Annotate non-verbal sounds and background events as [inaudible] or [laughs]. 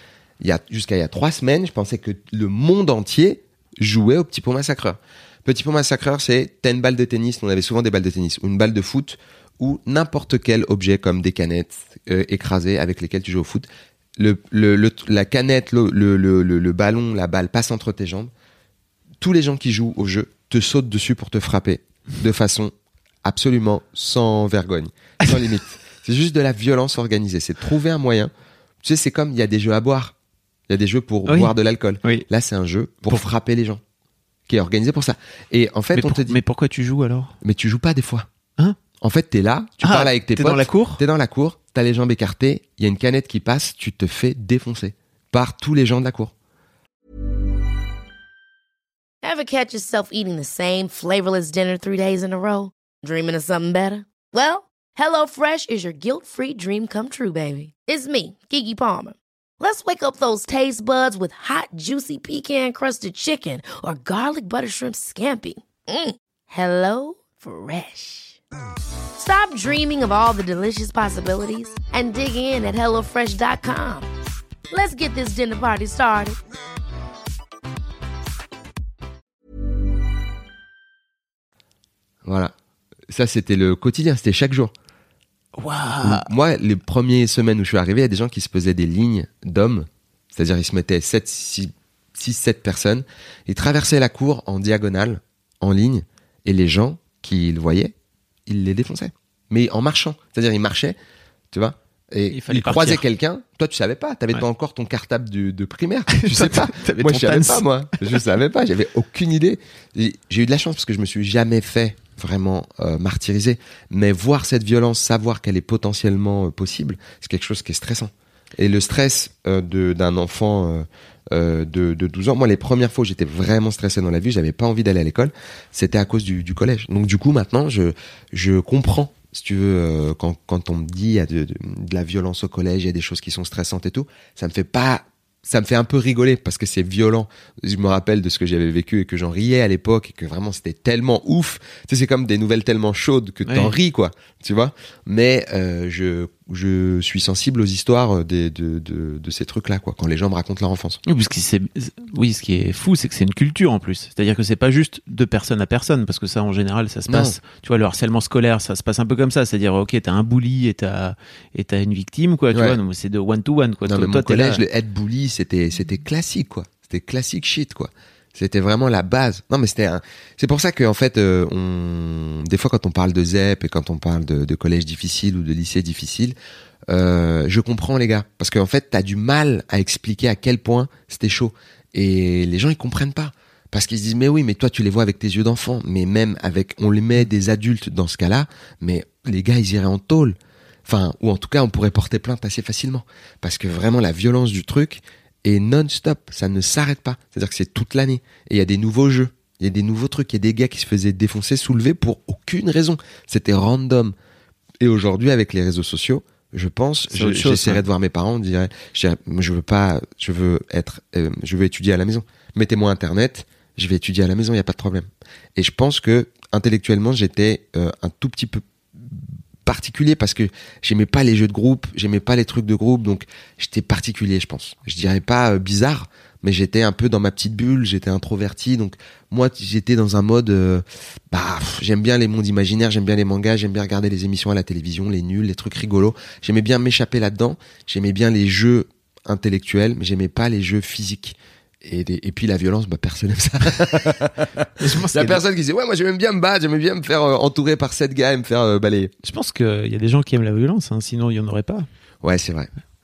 Il y a jusqu'à il y a trois semaines, je pensais que le monde entier jouait au petit pont massacreur. Petit pont massacreur, c'est t'as une balle de tennis. On avait souvent des balles de tennis ou une balle de foot ou n'importe quel objet comme des canettes euh, écrasées avec lesquelles tu joues au foot. Le, le, le- la canette, le ballon, la balle passe entre tes jambes. Tous les gens qui jouent au jeu te sautent dessus pour te frapper de façon absolument sans vergogne, sans [laughs] limite. C'est juste de la violence organisée. C'est trouver un moyen. Tu sais, c'est comme il y a des jeux à boire. Il y a des jeux pour Oui. boire de l'alcool. Oui. Là, c'est un jeu pour, Pour- frapper les gens, qui est organisé pour ça. Et en fait, mais, on pour- te dit, mais pourquoi tu joues alors? Mais tu joues pas des fois. Hein? En fait, t'es là, tu Ah, parles avec tes t'es potes. dans la cour? T'es dans la cour, t'as les jambes écartées, il y a une canette qui passe, tu te fais défoncer par tous les gens de la cour. Ever catch yourself eating the same flavorless dinner three days in a row? Dreaming of something better? Well, HelloFresh is your guilt-free dream come true, baby. It's me, Kiki Palmer. Let's wake up those taste buds with hot, juicy pecan-crusted chicken or garlic butter shrimp scampi. Mm. Hello Fresh. Stop dreaming of all the delicious possibilities and dig in at HelloFresh.com. Let's get this dinner party started. Voilà. Ça, c'était le quotidien, c'était chaque jour. Waouh Moi, les premières semaines où je suis arrivé, il y a des gens qui se faisaient des lignes d'hommes. C'est-à-dire, ils se mettaient 7, 6, 7 personnes. Ils traversaient la cour en diagonale, en ligne. Et les gens qui le voyaient, ils les défonçaient. Mais en marchant. C'est-à-dire, ils marchaient, tu vois. Et Il ils croisaient quelqu'un. Toi, tu savais pas. T'avais Ouais. pas encore ton cartable de primaire. [laughs] Tu sais pas. Moi, je savais pas, moi. Je savais pas. J'avais aucune idée. J'ai j'ai eu de la chance parce que je me suis jamais fait vraiment euh, martyrisé. Mais voir cette violence, savoir qu'elle est potentiellement euh, possible, c'est quelque chose qui est stressant. Et le stress euh, d'un enfant euh, de, de 12 ans, moi les premières fois j'étais vraiment stressé dans la vie, j'avais pas envie d'aller à l'école, c'était à cause du, du collège. Donc du coup maintenant je je comprends si tu veux quand quand on me dit il y a de, de, de la violence au collège, il y a des choses qui sont stressantes et tout, ça me fait pas ça me fait un peu rigoler parce que c'est violent. Je me rappelle de ce que j'avais vécu et que j'en riais à l'époque et que vraiment c'était tellement ouf. Tu sais, c'est comme des nouvelles tellement chaudes que t'en Oui. ris, quoi. Tu vois? Mais euh, je je suis sensible aux histoires des, de, de de ces trucs-là, quoi. Quand les gens me racontent leur enfance. Oui, parce que c'est, oui, ce qui est fou, c'est que c'est une culture en plus. C'est-à-dire que c'est pas juste de personne à personne, parce que ça, en général, ça se Non. passe. Tu vois, le harcèlement scolaire, ça se passe un peu comme ça. C'est-à-dire, ok, t'as un bully et t'as, et t'as une victime, quoi. Tu Ouais. vois, c'est de one to one, quoi. Non, toi, t'es là. collège, le head bully, c'était c'était classique, quoi. C'était classique shit, quoi. C'était vraiment la base. Non, mais c'était un... c'est pour ça que en fait, euh, on des fois quand on parle de ZEP et quand on parle de, de collège difficile ou de lycée difficile, euh, je comprends les gars. Parce qu'en fait, t'as du mal à expliquer à quel point c'était chaud. Et les gens ils comprennent pas. Parce qu'ils se disent mais oui mais toi tu les vois avec tes yeux d'enfant. Mais même avec on les met des adultes dans ce cas-là mais les gars ils iraient en tôle. Enfin ou en tout cas on pourrait porter plainte assez facilement. Parce que vraiment la violence du truc est non-stop ça ne s'arrête pas. C'est-à-dire que c'est toute l'année. Et il y a des nouveaux jeux. Il y a des nouveaux trucs. Il y a des gars qui se faisaient défoncer soulever pour aucune raison. C'était random. Et aujourd'hui avec les réseaux sociaux je pense C'est je- autre chose, j'essaierais ça. de voir mes parents je dirais je dirais, moi, je veux pas je veux être euh, je veux étudier à la maison. Mettez-moi internet je vais étudier à la maison il y a pas de problème. Et je pense que intellectuellement j'étais euh, un tout petit peu particulier parce que j'aimais pas les jeux de groupe, j'aimais pas les trucs de groupe, donc j'étais particulier, je pense. Je dirais pas euh, bizarre, mais j'étais un peu dans ma petite bulle, j'étais introverti, donc moi j'étais dans un mode, euh, bah j'aime bien les mondes imaginaires, j'aime bien les mangas, j'aime bien regarder les émissions à la télévision, les nuls, les trucs rigolos. J'aimais bien m'échapper là-dedans, j'aimais bien les jeux intellectuels, mais j'aimais pas les jeux physiques. Et, des- et puis la violence, bah personne aime ça. [laughs] Je pense Il y a qu'il y a personne qui dit ouais moi j'aime bien me battre, j'aime bien me faire euh, entourer par sept gars et me faire euh, balayer. Je pense qu'il y a des gens qui aiment la violence, hein, sinon il y en aurait pas. Ouais c'est vrai.